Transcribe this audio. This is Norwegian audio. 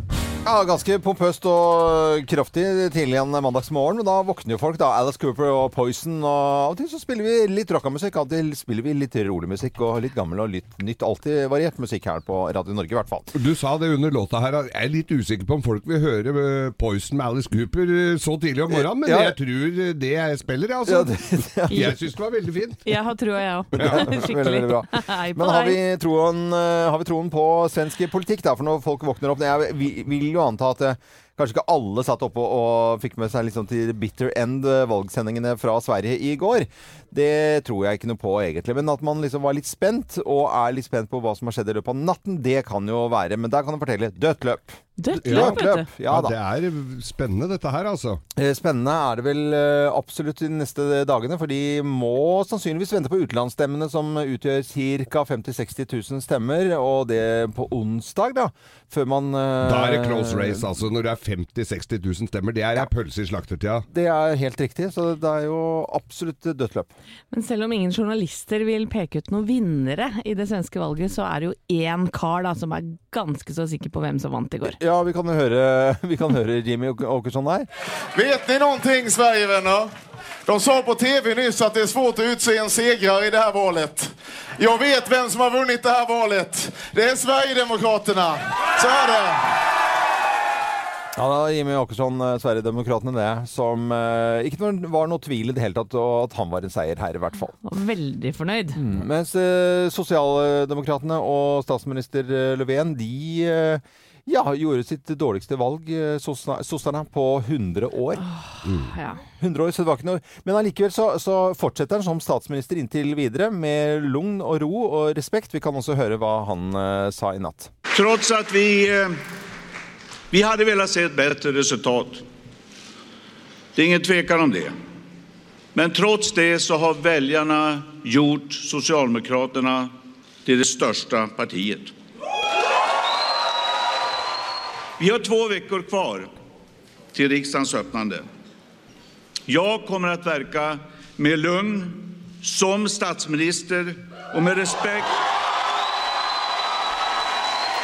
Ja, Ganske pompøst og kraftig tidlig en mandagsmorgen. men Da våkner jo folk. da, Alice Cooper og Poison. og Av og til så spiller vi litt rockamusikk, av og til spiller vi litt rolig musikk og litt gammel og litt nytt. Alltid variert musikk her på Radio Norge, i hvert fall. Du sa det under låta her, at jeg er litt usikker på om folk vil høre eh, Poison med Alice Cooper eh, så tidlig om morgenen, men Ja. jeg tror eh, det jeg spiller, jeg, altså. Ja, det, det Jeg syns det var veldig fint. Jeg har trua, jeg òg. veldig, veldig bra. Hei på Men har deg. vi, troen, eh, har vi troen på svensk politikk, da? For når folk våkner opp Jeg vil, vil jo anta at eh, Kanskje ikke alle satt oppe og fikk med seg liksom til bitter end eh, valgsendingene fra Sverige i går. Det tror jeg ikke noe på egentlig. Men at man liksom var litt spent, og er litt spent på hva som har skjedd i løpet av natten, det kan jo være. Men der kan du fortelle dødt løp. Dødt Ja, løp, vet du. Ja da. det er spennende dette her, altså. Eh, Spennende er det vel eh, absolutt de neste dagene, for de må sannsynligvis vente på utenlandsstemmene, som utgjør ca. 50 000-60 000 stemmer, og det på onsdag, da. Før man eh, Da er det close race, altså. Når det er 50 000-60 000 stemmer. Det er ei pølse i slaktertida. Det er helt riktig, så det er jo absolutt dødt løp. Men selv om ingen journalister vil peke ut noen vinnere i det svenske valget, så er det jo én kar da som er ganske så sikker på hvem som vant i går. Ja, vi kan høre, vi kan høre Jimmy Åk- Åkesson her. Vet ni någonting Sverigevänner? De sa på TV nyss att det är svårt att utse en segrare i det här valet. Jag vet vem som har vunnit det här valet. Det är Sverigedemokraterna. Så är det. Ja, det var Jimmy Åkesson, eh, Sverigedemokraterna, det. Som eh, ikke noe- var noe tvil i det hele tatt, og at han var en seier her, i hvert fall. Og veldig fornøyd. Mens eh, sosialdemokratene og statsminister eh, Löfven, de eh, ja, gjorde sitt dårligste valg, eh, sosna- sosserne, på 100 år. Ah, Ja. 100 år, så det var ikke noe. Men allikevel så, så fortsetter han som statsminister inntil videre, med lugn og ro og respekt. Vi kan også høre hva han eh, sa i natt. Trots att vi, eh, vi hade velat se ett bättre resultat. Det är ingen tvekan om det. Men trots det så har väljarna gjort Socialdemokraterna till det största partiet. Vi har två veckor kvar till riksdagens öppnande. Jag kommer att verka med lugn, som statsminister och med respekt